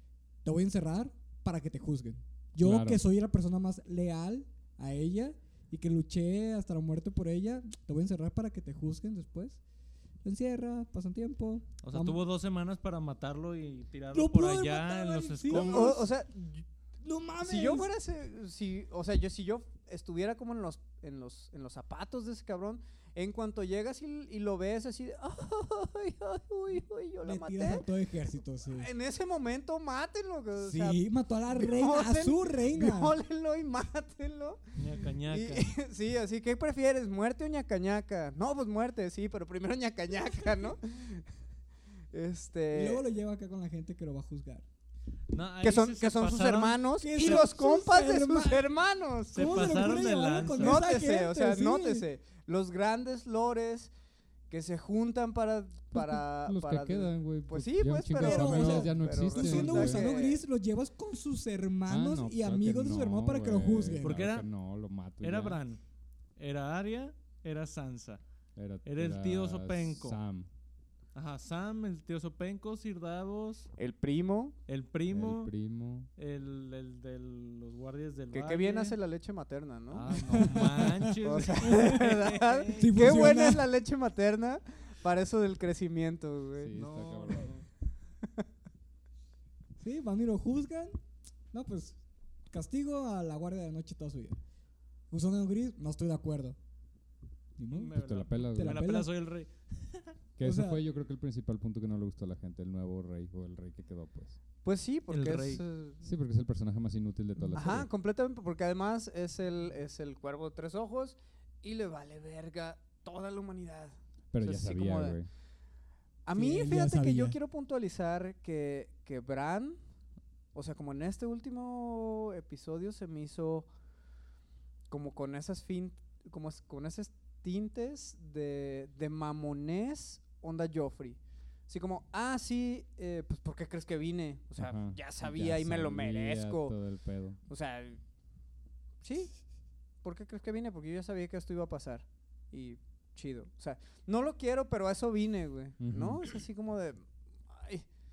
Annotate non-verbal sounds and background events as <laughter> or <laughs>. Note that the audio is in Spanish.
te voy a encerrar para que te juzguen. Yo Claro. que soy la persona más leal a ella y que luché hasta la muerte por ella, te voy a encerrar para que te juzguen después. Te encierra, pasa un tiempo. O sea, Vamos. tuvo dos semanas para matarlo y tirarlo Lo por pudo haber allá matado en los ahí, sí. escombros. O, o sea, No mames. Si yo fuera ese- si, o sea, yo si yo estuviera como en los en los, en los zapatos de ese cabrón. En cuanto llegas y, y lo ves así, de, <laughs> ay, ay, uy, uy, yo la Le tiras maté. a todo ejército, sí. En ese momento, mátenlo. O sea, Sí, mató a la reina, a violen- su reina. violenlo y mátenlo. ñaca, Y- ñaca. <laughs> sí, así, ¿qué prefieres? ¿Muerte o ñacañaca? No, pues muerte, sí, pero primero ñacañaca, ¿no? <laughs> Y Este. luego lo lleva acá con la gente que lo va a juzgar. No, ahí Que sí son, se que son sus pasaron- hermanos que y son los sus compas de herma- sus hermanos. Se ¿Cómo se le ocurre pasaron de llevarla lanza. con No, esa Nótese, o gente? sea, Sí. nótese. Los grandes lores que se juntan para. para, los Ah, para que quedan, güey. Pues sí, ya un pues, chingo pero. de pero, familias o sea, ya no pero Tú existen, resulta siendo güey. que- gusano gris, lo llevas con sus Ah, hermanos no, y claro que amigos de sus no, hermanos para que lo güey, juzguen. claro Porque que era- No, lo mato. y Era ya. Bran, Pues era Arya, era Sansa. Era, era el tío Sopenco. Sam. Ajá, Sam, el tío Sopenco, Sir Davos, El primo, el primo, El el, primo. el, de los guardias del que qué bien valle. hace la leche materna, ¿no? Pues Ah, no <laughs> manches. O <laughs> sea, <laughs> ¿verdad? Sí Qué funciona. buena es la leche materna para eso del crecimiento, güey. Sí, está No, cabrón. Sí, van y lo juzgan. No, pues castigo a la guardia de la noche toda su vida. Gusano gris, no estoy de acuerdo. Ni modo. Me Pues te la pelas, Te Me güey. la pela. pela, soy el rey. Que O ese sea- fue yo creo que el principal punto que no le gustó a la gente, el nuevo rey o el rey que quedó pues. Pues sí, porque rey. es... eh, Sí, porque es el personaje más inútil de toda la Ajá, serie. completamente, porque además es el, es el cuervo de tres ojos y le vale verga toda la humanidad. Pero o sea, ya sí, sabía, como de- güey. A mí, Sí, él ya fíjate que yo sabía. quiero puntualizar que, que Bran, o sea, como en este último episodio se me hizo como con esas fin, como es- con esos tintes de, de mamonés onda Joffrey. Así como, ah, sí, eh, pues ¿por qué crees que vine? O sea, Ajá, ya sabía y me lo sabía merezco. todo el pedo. O sea, sí. ¿Por qué crees que vine? Porque yo ya sabía que esto iba a pasar. Y chido. O sea, no lo quiero, pero a eso vine, güey. ¿No? Ujú. Es así como de. Ay,